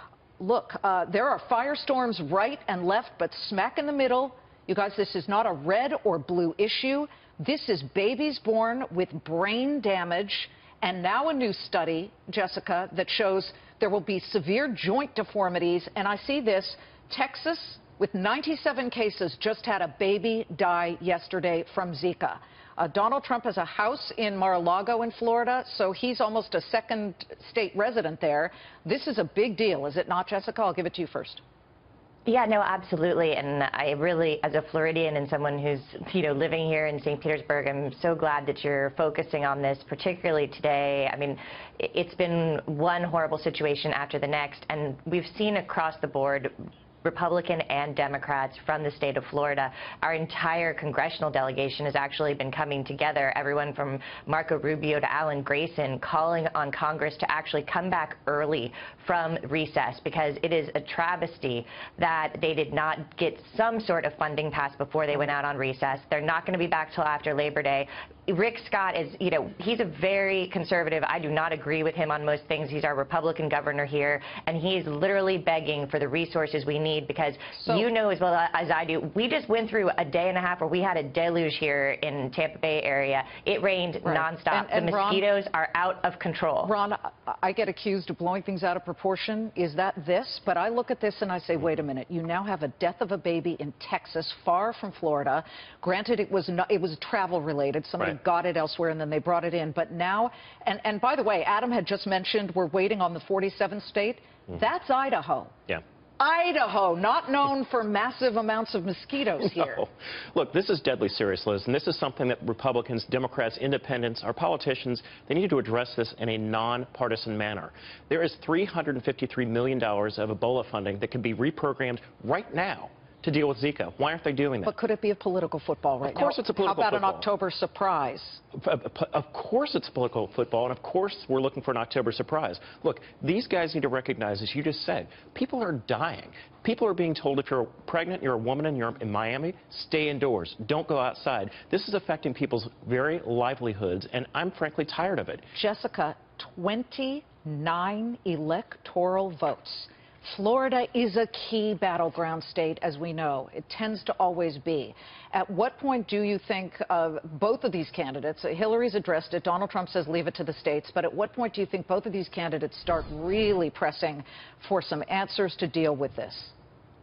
Look, uh, there are firestorms right and left, but smack in the middle. You guys, this is not a red or blue issue. This is babies born with brain damage. And now a new study, Jessica, that shows there will be severe joint deformities. And I see this Texas, with 97 cases, just had a baby die yesterday from Zika. Uh, Donald Trump has a house in Mar-a-Lago in Florida, so he's almost a second state resident there. This is a big deal, is it not, Jessica? I'll give it to you first. Yeah, no, absolutely. And I really, as a Floridian and someone who's, you know, living here in St. Petersburg, I'm so glad that you're focusing on this, particularly today. I mean, it's been one horrible situation after the next, and we've seen across the board Republican and Democrats from the state of Florida. Our entire congressional delegation has actually been coming together, everyone from Marco Rubio to Alan Grayson, calling on Congress to actually come back early from recess because it is a travesty that they did not get some sort of funding passed before they went out on recess. They're not going to be back till after Labor Day. Rick Scott is, you know, he's a very conservative. I do not agree with him on most things. He's our Republican governor here, and he's literally begging for the resources we need because so, you know as well as I do, we just went through a day and a half where we had a deluge here in Tampa Bay area. It rained right. nonstop. And, and the mosquitoes Ron, are out of control. Ron, I get accused of blowing things out of proportion. Is that this? But I look at this and I say, wait a minute. You now have a death of a baby in Texas, far from Florida. Granted, it was not, it was travel related. Somebody right. got it elsewhere and then they brought it in. But now, and, and by the way, Adam had just mentioned we're waiting on the 47th state. Mm. That's Idaho. Yeah. Idaho, not known for massive amounts of mosquitoes here. No. Look, this is deadly serious, Liz, and this is something that Republicans, Democrats, independents, our politicians, they need to address this in a nonpartisan manner. There is $353 million of Ebola funding that can be reprogrammed right now to deal with Zika. Why aren't they doing that? But could it be a political football right now? Of course now? it's a political football. How about football. an October surprise? Of course it's political football, and of course we're looking for an October surprise. Look, these guys need to recognize, as you just said, people are dying. People are being told if you're pregnant, you're a woman and you're in Miami, stay indoors. Don't go outside. This is affecting people's very livelihoods, and I'm frankly tired of it. Jessica, 29 electoral votes. Florida is a key battleground state, as we know. It tends to always be. At what point do you think of both of these candidates, Hillary's addressed it, Donald Trump says leave it to the states, but at what point do you think both of these candidates start really pressing for some answers to deal with this?